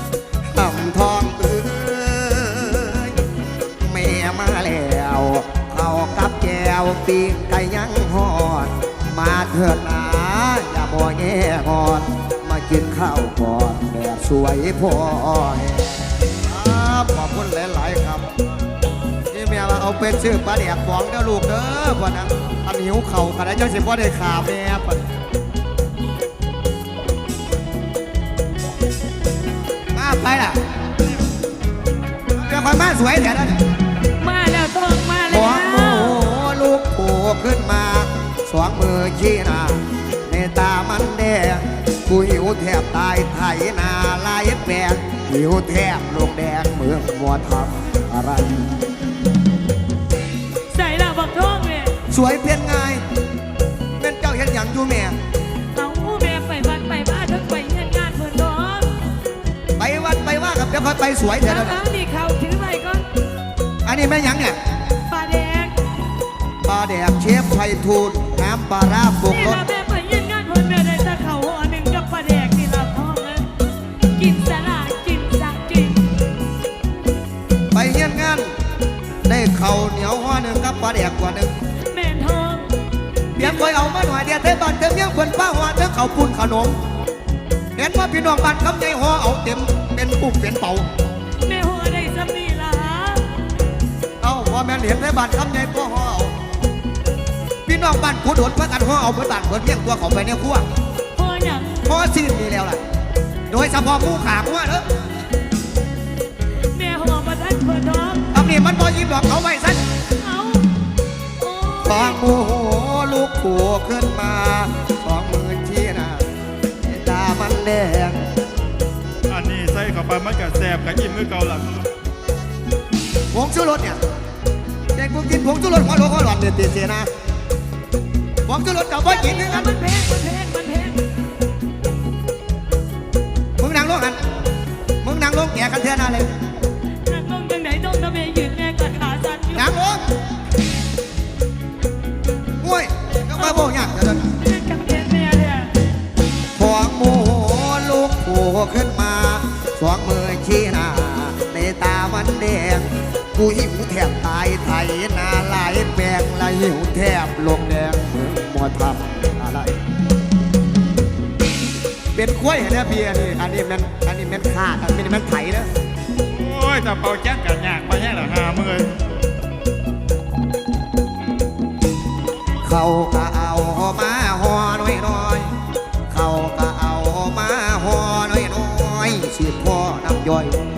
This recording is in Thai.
เถิดนาอย่าบ่แง่งอน มากินข้าวก่อนแม่สวยพ่อครับขอบคุณหลาย ๆ ครับนี่แม่ว่าเอาเป็นชื่อปลาแดกฟองเด้อลูกเด้อพ่อนะอันหิวเข่าขนาดจังสิบ่ได้ขาแม่ปะมาไปล่ะเดี๋ยวคอยมาสวยแถวนั้น องมือชี้หน้าในตามันแดงกูหิวแทบตายไถนาลายแปลงหิวแทบลูกแดงเมืองมัวทำอะไร ใส่ละบักท้องเนี่ยสวยเพียงไงเป็นเจ้าเห็นอย่างอยู่แม่เอาแม่ไปวัดไปบ้านทั้งไปเฮ็ดงานเพิ่นน้องไปวัดไปว่ากับเดี๋ยวค่อยไปสวยเถแล้อะวนะเอานี่เขาถือไปก่อนอันนี้แม่หยังเนี่ยปลาแดงปลาแดกเชฟไพทูล น้ำปลาร้าปรุงนี่รสละแม่ไปเฮ็ดงานเพิ่นแม่ได้แตะเขาห่อหนึ่งกับปลาแดงนี่ละท้องเลยกินสลัดกินสักกินไปเยี่ยนงาน ได้เข่าวเหนียวห่อหนึ่งกับปลาแดกกว่าหนึ่งแม่ท้องเดี๋ยวคอยเอามาหน่อยเดียวเทบันเต็มเมี่ยงเพื่อนป้าหัวเทั้งเขาวปุ้นขนมเห็นว่าพี่น้องบ้านคำใหญ่ห่อเอาเต็มเป็นปุกเป็นเป่าแม่ห่อได้ซ้ำนี่ล่ะเอาพอแม่นเห็นในบ้านคำใหญ่ตัวห่อเอา พี่น้องบ้านกูโดดพักกันห่อเอาเพื่อนบ้านเพื่อนเมี่ยงตัวเขาไปในครัวห่อหยังห่อซีนนี่แล้วล่ะ โดยเฉพาะผู้ขาหัวเด้อแม่ห่อมาทันเพิ่นท้องตำนี่มันบ่ยิ้มดอกเขาไว้สั้นเอาโอ้สองโมโหลูกผัวขึ้นมาสองมือชี้หน้าตามันแดงอันนี้ใส่เข้าไปมันก็แสบกับอิ่มมือเก่าหลังผงชูรสเนี่ยเด็กพวกกินผงชูรสหัวโลหัวหลอดเด็ดเสียนะ ผงชูรสกับบ่กินนึงกันมันแพงมันแพงมันแพงมึงนั่งลงกันมึงนั่งลงแก่กันเท่านั้นเลยนั่งลงจังไหนต้องทำแม่ยืนแม่กัดขาสั่นอยู่นั่งลงงวยก็มาโบกยากเดี๋ยวนั้นเล่นกับเด็กแม่เนี่ยผงโมโหลูกผัวขึ้นมาสองมือชี้หน้าในตามันแดงกูหิวแทบตายไถนาลายแปลงละหิวแทบลงแดง มึงมัวทำอะไร เป็นกล้วยเนี่ยพี่อันนี้อันนี้มันอันนี้มันขาดอันนี้มันไถเนอะโอ้ยแต่เป่าแจ้งกันยากไปแห้งหลังหาเมื่อยเขาก็เอามาห่อน้อยน้อยๆเขาก็เอามาห่อน้อยน้อยๆสิพ่อน้ำย่อย